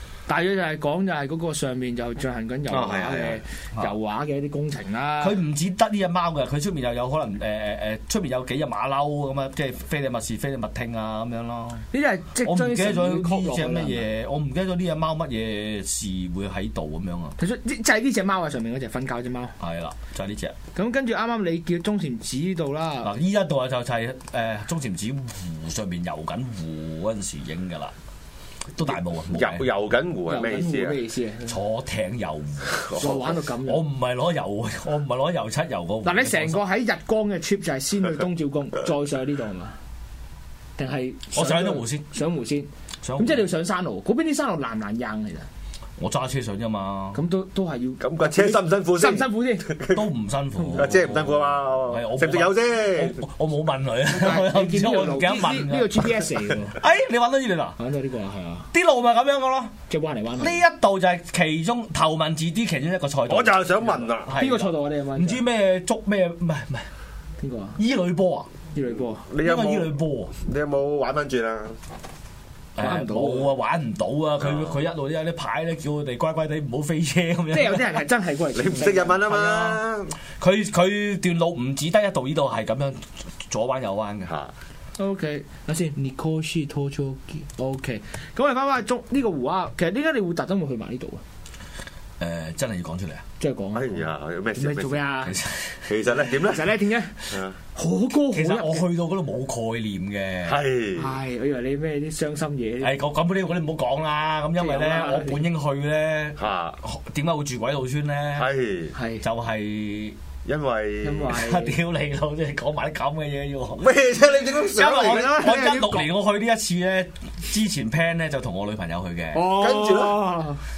大約就係講就係嗰個上面就進行緊油畫啊係啊嘅係油畫嘅一啲工程啦。佢唔止得呢只貓嘅，佢出面又有可能誒誒誒，出面有幾隻馬騮咁啊，即係非禮勿視、非禮勿聽啊咁樣咯。呢啲係即係我唔將記啲得成咗語曲呢落只去啦乜。嘢，我唔記得咗呢只貓乜嘢事會喺度咁樣啊。佢出呢就係呢只貓啊，上面嗰只瞓覺只貓。係啦，就係呢只。咁跟住啱啱你叫中禪寺呢度啦，嗱，依一度啊就就係誒中禪寺湖上面游緊湖嗰陣時影㗎啦，都大霧啊，冇嘅遊遊緊湖係咩意思遊緊湖啊？咩意思啊？坐艇遊湖， 我玩到咁樣。我唔係攞遊，我唔係攞油漆遊個湖。嗱，你成個喺日光嘅 trip 就係先去東照 宮，再上呢度係嘛？定係我上咗湖先，上湖先。上咁即係你要上山路，嗰邊啲山路難唔難硬嚟㗎？我揸車上 啫嘛，咁都都係要咁架車辛唔辛苦辛唔？先辛苦 先？都唔辛苦。架車唔辛苦啊係嘛我？食唔食有啫？我我冇問佢但啊，係 我你唔見知呢我條唔路記得呢呢問呢個佢。 GPS 嚟㗎喎，哎，你揾到呢段啊？揾到呢個係啊，啲路咪咁樣嘅咯。即係彎嚟彎呢去。一度就係其中頭文字 D 其中一個賽道。我就係想問啦，係邊個錯到我哋啊？唔知咩捉咩唔係唔係邊個啊？伊女波啊？伊雷 波。你應有該伊女冇波啊？你有冇玩翻轉啊？玩唔到啊冇啊，玩唔到啊！佢佢一路都有啲牌咧，叫我哋乖乖地唔好飛車咁樣。即係有啲人係真係過嚟，你唔識日文啊嘛？ 佢佢段路唔止得一度，呢度係咁樣左彎右彎嘅。嚇！ O K，睇先 n i k o s h i t o c h o k i O K，咁我哋翻返中呢個湖啊，其實點解你會特登會去埋呢度啊？誒，真係要講出嚟啊！即係講啊哎，呀，有咩事你？做咩啊其？實其實咧點咧其？實咧點解啊可歌其實好我泣嘅？去到嗰度冇概念嘅。係係，我以為你咩啲傷心嘢，誒，咁咁呢啲你唔好講啦。咁因為咧，我本應去咧，嚇點解會住鬼佬村咧？係，係就係因為因 為屌你老，真係講埋啲咁嘅嘢要 我。咩啫？你點樣因為上我嚟咧？我一六年我去呢一次咧，之前 plan 咧就同我女朋友去嘅。哦，跟住咯，